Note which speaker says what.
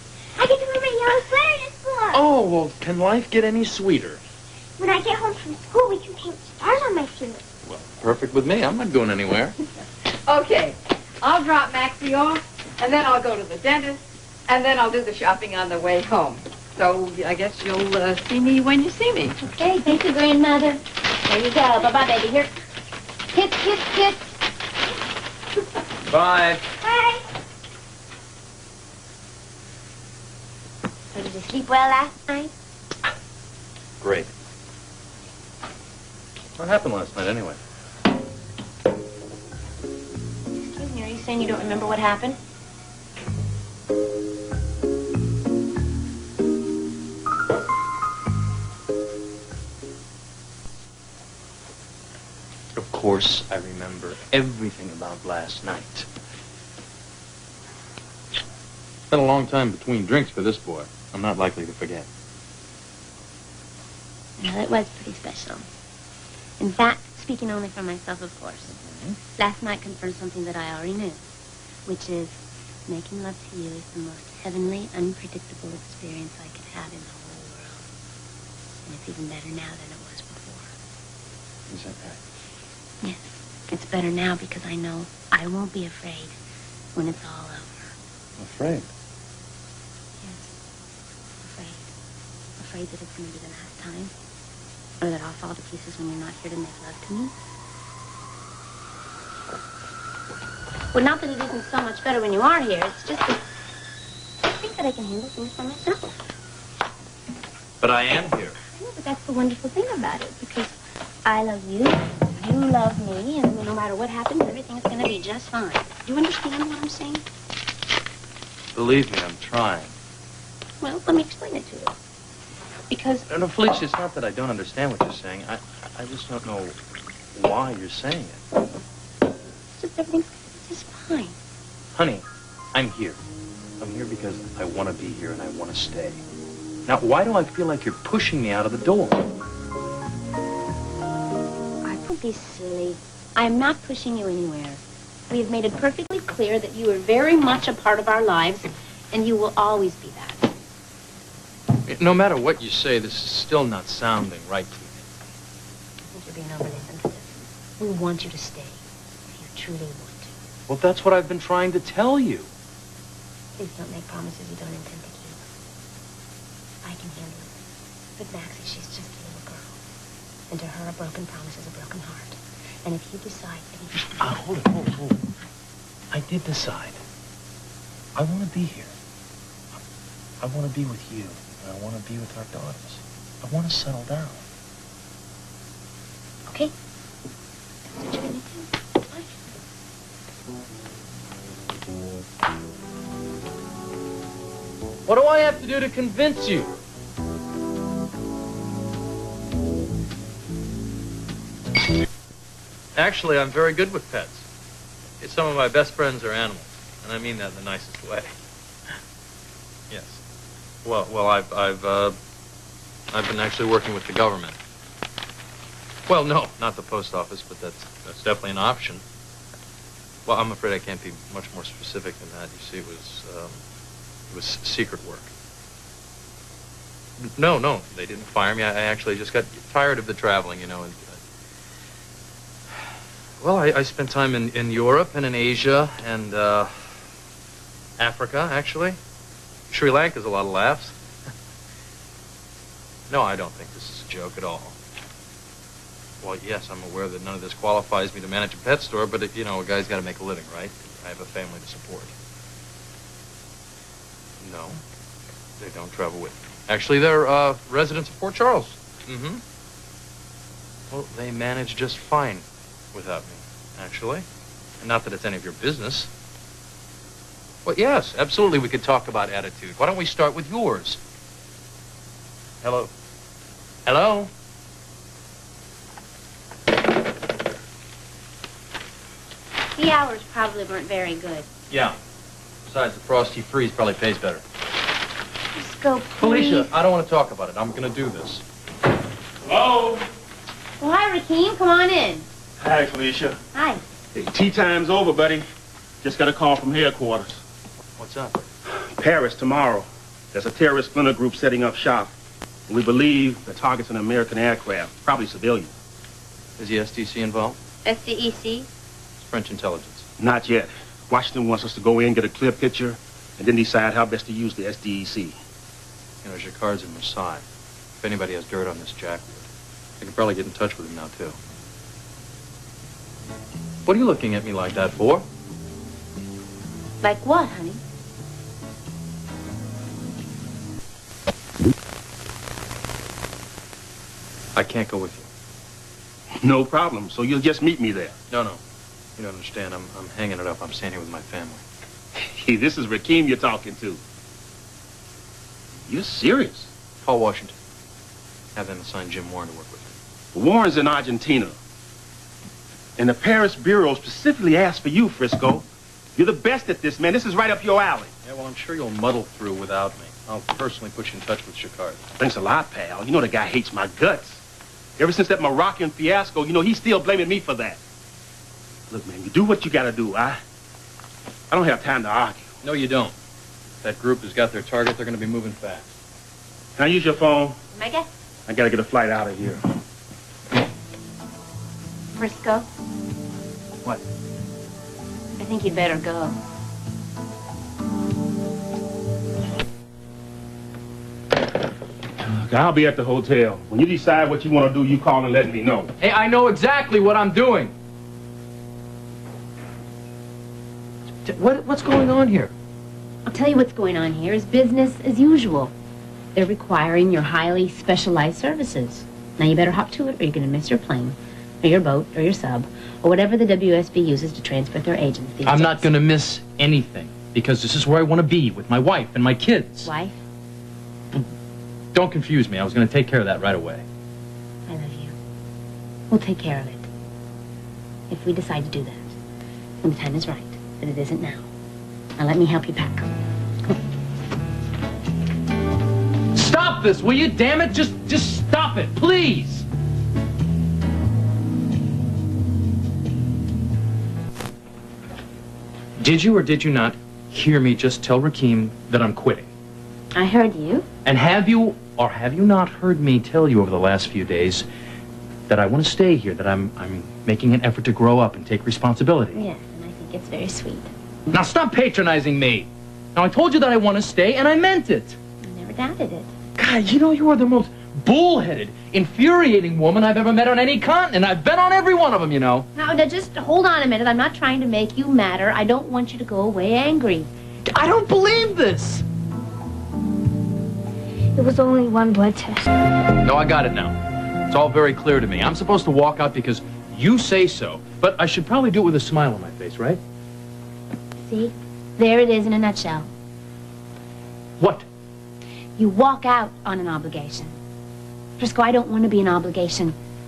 Speaker 1: I get to wear my yellow sweater to school.
Speaker 2: Oh, well, can life get any sweeter?
Speaker 1: When I get home from school, we can paint stars on my shoes.
Speaker 2: Well, perfect with me. I'm not going anywhere.
Speaker 3: Okay. I'll drop Maxie off, and then I'll go to the dentist, and then I'll do the shopping on the way home. So I guess you'll uh, see me when you see me.
Speaker 4: Okay, thank you, grandmother. There you go. Bye-bye, baby. Here. Kiss, kiss, kiss.
Speaker 2: Bye.
Speaker 1: Bye.
Speaker 4: So did you sleep well last night?
Speaker 2: Great. What happened last night, anyway?
Speaker 4: Excuse me, are you saying you don't remember what happened?
Speaker 2: Course, I remember everything about last night. It's been a long time between drinks for this boy. I'm not likely to forget.
Speaker 4: Well, it was pretty special. In fact, speaking only for myself, of course, mm-hmm. last night confirmed something that I already knew, which is making love to you is the most heavenly, unpredictable experience I could have in the whole world. And it's even better now than it was before.
Speaker 2: Is that right?
Speaker 4: Yes. It's better now because I know I won't be afraid when it's all over.
Speaker 2: Afraid.
Speaker 4: Yes. Afraid. Afraid that it's going to be the last time. Or that I'll fall to pieces when you're not here to make love to me. Well, not that it isn't so much better when you are here. It's just that I think that I can handle things by myself.
Speaker 2: But I am here.
Speaker 4: I know, but that's the wonderful thing about it. Because I love you, you love me, and no matter what happens, everything's going to be just fine. Do you understand what I'm saying?
Speaker 2: Believe me, I'm trying.
Speaker 4: Well, let me explain it to you. Because
Speaker 2: No, no, Felicia, it's not that I don't understand what you're saying. I, I just don't know why you're saying it.
Speaker 4: it's just everything's just fine.
Speaker 2: Honey, I'm here. I'm here because I want to be here and I want to stay. Now, why do I feel like you're pushing me out of the door?
Speaker 4: I don't be silly. I am not pushing you anywhere. We have made it perfectly clear that you are very much a part of our lives, and you will always be that.
Speaker 2: No matter what you say, this is still not sounding right to me.
Speaker 4: Since you're being overly sensitive, we want you to stay. If you truly want to.
Speaker 2: Well, that's what I've been trying to tell you.
Speaker 4: Please don't make promises you don't intend to keep. I can handle it. But Maxie, she's just a little girl. And to her, a broken promise is a broken heart. And if you decide that you...
Speaker 2: Ah, hold it, hold it, hold it. I did decide. I want to be here. I want to be with you. And I want to be with our daughters. I want to settle down.
Speaker 4: Okay? That's what you're gonna do.
Speaker 2: What do I have to do to convince you? Actually, I'm very good with pets. It's Some of my best friends are animals, and I mean that in the nicest way. yes. Well, well, I've I've uh, I've been actually working with the government. Well, no, not the post office, but that's that's definitely an option. Well, I'm afraid I can't be much more specific than that. You see, it was um, it was secret work. No, no, they didn't fire me. I, I actually just got tired of the traveling, you know. And, well, I, I spent time in, in Europe and in Asia and uh, Africa, actually. Sri Lanka's a lot of laughs. no, I don't think this is a joke at all. Well, yes, I'm aware that none of this qualifies me to manage a pet store, but, you know, a guy's got to make a living, right? I have a family to support. No, they don't travel with me. Actually, they're uh, residents of Port Charles. Mm-hmm. Well, they manage just fine without me, actually. And not that it's any of your business. Well, yes, absolutely, we could talk about attitude. Why don't we start with yours? Hello? Hello?
Speaker 4: The hours probably weren't very good.
Speaker 2: Yeah. Besides, the Frosty Freeze probably pays better.
Speaker 4: Just go, please.
Speaker 2: Felicia, I don't want to talk about it. I'm going to do this.
Speaker 5: Hello.
Speaker 4: Well, hi, Rakeem. Come on in.
Speaker 5: Hi, Felicia.
Speaker 4: Hi.
Speaker 5: Hey, tea time's over, buddy. Just got a call from headquarters.
Speaker 2: What's up?
Speaker 5: Paris tomorrow. There's a terrorist splinter group setting up shop. We believe the target's an American aircraft, probably civilian.
Speaker 2: Is the SDC involved?
Speaker 4: SDEC?
Speaker 2: It's French intelligence.
Speaker 5: Not yet. Washington wants us to go in, get a clear picture, and then decide how best to use the SDEC.
Speaker 2: You know, Jacquard's in Versailles. If anybody has dirt on this jackwood, they can probably get in touch with him now, too. What are you looking at me like that for?
Speaker 4: Like what, honey?
Speaker 2: I can't go with you.
Speaker 5: No problem. So you'll just meet me there.
Speaker 2: No, no. You don't understand. I'm, I'm hanging it up. I'm staying here with my family.
Speaker 5: Hey, this is Rakeem you're talking to. You're serious?
Speaker 2: Paul Washington. Have them assign Jim Warren to work with me.
Speaker 5: Warren's in Argentina. And the Paris Bureau specifically asked for you, Frisco. You're the best at this, man. This is right up your alley.
Speaker 2: Yeah, well, I'm sure you'll muddle through without me. I'll personally put you in touch with Chicard.
Speaker 5: Thanks a lot, pal. You know the guy hates my guts. Ever since that Moroccan fiasco, you know, he's still blaming me for that. Look, man, you do what you gotta do. I, I don't have time to argue.
Speaker 2: No, you don't. That group has got their target. They're going to be moving fast.
Speaker 5: Can I use your phone?
Speaker 4: Mega?
Speaker 5: I gotta get a flight out of here.
Speaker 4: Frisco?
Speaker 2: What?
Speaker 4: I think you'd better go.
Speaker 5: I'll be at the hotel. When you decide what you want to do, you call and let me know.
Speaker 2: Hey, I know exactly what I'm doing. What, what's going on here?
Speaker 4: I'll tell you what's going on here is business as usual. They're requiring your highly specialized services. Now you better hop to it or you're going to miss your plane, or your boat, or your sub, or whatever the WSB uses to transport their agents. these
Speaker 2: I'm not going to miss anything because this is where I want to be with my wife and my kids.
Speaker 4: Wife, mm-hmm.
Speaker 2: Don't confuse me. I was going to take care of that right away.
Speaker 4: I love you. We'll take care of it. If we decide to do that. When the time is right. But it isn't now. Now let me help you pack.
Speaker 2: Stop this, will you? Damn it! Just, just stop it, please. Did you or did you not hear me just tell Rakim that I'm quitting?
Speaker 4: I heard you.
Speaker 2: And have you or have you not heard me tell you over the last few days that I want to stay here, that I'm I'm making an effort to grow up and take responsibility?
Speaker 4: Yes, and I think it's very sweet.
Speaker 2: Now stop patronizing me. Now I told you that I want to stay and I meant it.
Speaker 4: I never doubted it.
Speaker 2: God, you know you are the most bullheaded, infuriating woman I've ever met on any continent. I've been on every one of them, you know.
Speaker 4: Now, now, just hold on a minute. I'm not trying to make you madder. I don't want you to go away angry.
Speaker 2: I don't believe this.
Speaker 1: It was only one blood test.
Speaker 2: No, I got it now. It's all very clear to me. I'm supposed to walk out because you say so, but I should probably do it with a smile on my face, right?
Speaker 4: See? There it is in a nutshell.
Speaker 2: What?
Speaker 4: You walk out on an obligation. Frisco, I don't want to be an obligation.